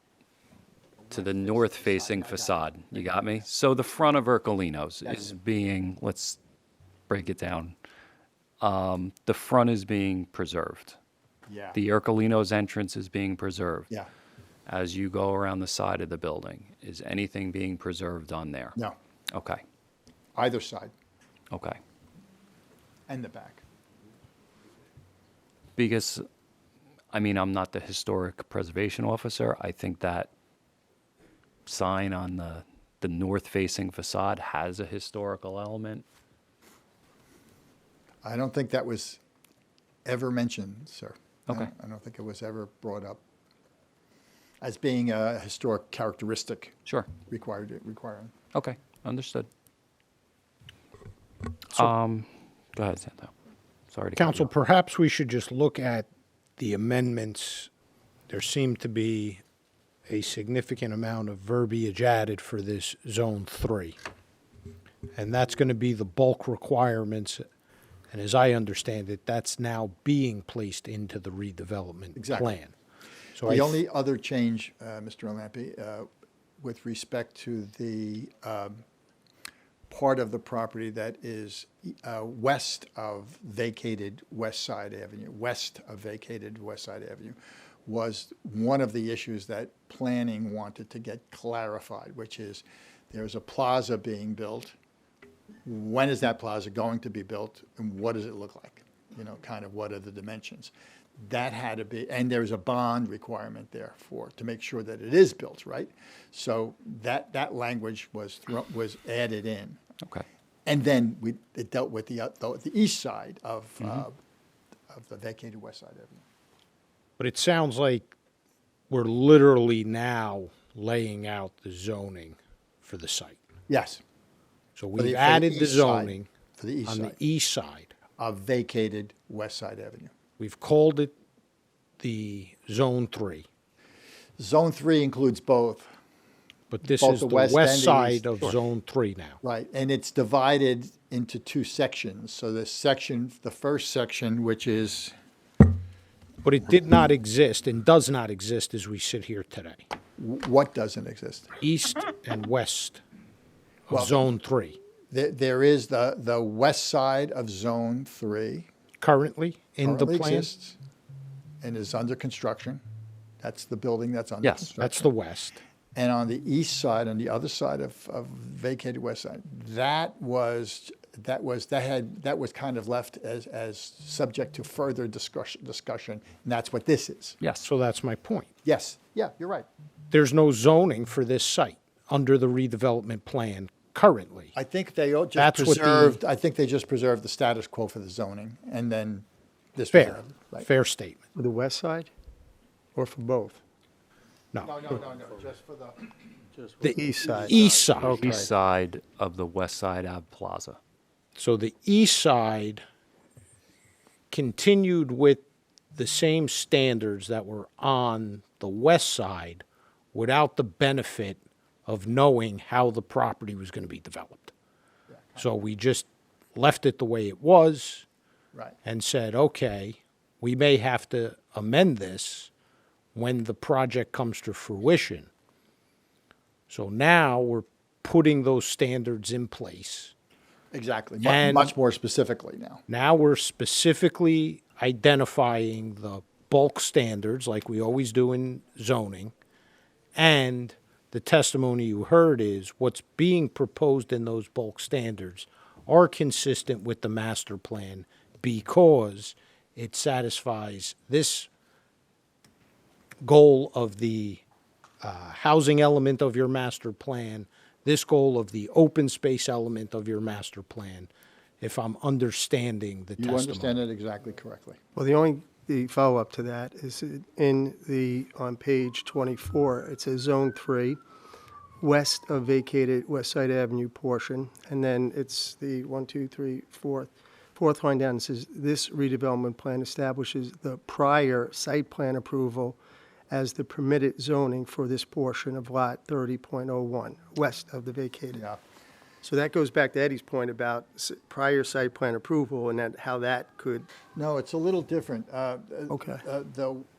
to the north-facing facade. You got me? So the front of Ercolino's is being, let's break it down. Um, The front is being preserved. Yeah. The Ercolino's entrance is being preserved. Yeah, As you go around the side of the building, is anything being preserved on there? no, Okay, either side okay. and the back. Because, I mean, I'm not the historic preservation officer. I think that sign on the, the north-facing facade has a historical element. I don't think that was ever mentioned, sir. I Okay. don't- I don't think it was ever brought up as being a historic characteristic Sure, required, requiring. okay, understood. So- Um, Go ahead, Santo. Sorry to cut you Council, off. perhaps we should just look at the amendments. There seemed to be a significant amount of verbiage added for this Zone 3. And that's going to be the bulk requirements. And as I understand it, that's now being placed into the redevelopment Exactly. plan. So I The th- only other change, uh, Mr. Olampi, uh, with respect to the um, part of the property that is uh, west of vacated West Side Avenue, west of vacated West Side Avenue, was one of the issues that planning wanted to get clarified, which is there's a plaza being built when is that plaza going to be built and what does it look like? You know, kind of what are the dimensions? That had to be, and there is a bond requirement there for, to make sure that it is built, right? So that, that language was, thro- was added in. Okay, And then we, it dealt with the, out- the the east side of, Mm-hmm. uh, of the vacated west side avenue. But it sounds like we're literally now laying out the zoning for the site. Yes. So for the- we've for added the east side- zoning For the east on the side, east side. of vacated west side avenue. We've called it the Zone 3, Zone three includes both. but this Both is the the west and west the east. side of Zone 3 now. Right, and it's divided into two sections. So the section, the first section, which is, But it did not exist and does not exist as we sit here today, wh- what doesn't exist? east and west of Zone 3, There, there is the, the west side of Zone Three. currently in the currently plan. exists And is under construction. That's the building that's under Yes, construction. That's the west. And on the east side, on the other side of, of vacated west side, that was, that was, that had, that was kind of left as, as subject to further discussion, discussion, and that's what this is. yes, So that's my point. Yes, yeah, you're right. There's no zoning for this site under the redevelopment plan currently. I think they all just That's what the- preserved, I think they just preserved the status quo for the zoning, and then this was Fair, added, right? fair statement. For the west side or for both? No, no, no, no, just for the. the East side. east side. east side of the west side Ave Plaza. So the east side continued with the same standards that were on the west side without the benefit of knowing how the property was going to be developed. So we just left it the way it was Right, and said, okay, we may have to amend this when the project comes to fruition. So now we're putting those standards in place. exactly, much, And- much more specifically now, Now we're specifically identifying the bulk standards like we always do in zoning. And the testimony you heard is what's being proposed in those bulk standards are consistent with the master plan because it satisfies this goal of the uh, housing element of your master plan, this goal of the open space element of your master plan, if I'm understanding the you understand testimony. it exactly correctly. Well, the only, the follow-up to that is it- in the, on page 24, it says Zone 3, west of vacated West Side Avenue portion, and then it's the one, two, three, fourth, fourth line down, it says, "This redevelopment plan establishes the prior site plan approval as the permitted zoning for this portion of Lot 30.01, west of the vacated." Yeah, So that goes back to Eddie's point about s- prior site plan approval and that, how that could Uh, no, it's a little different. Okay. The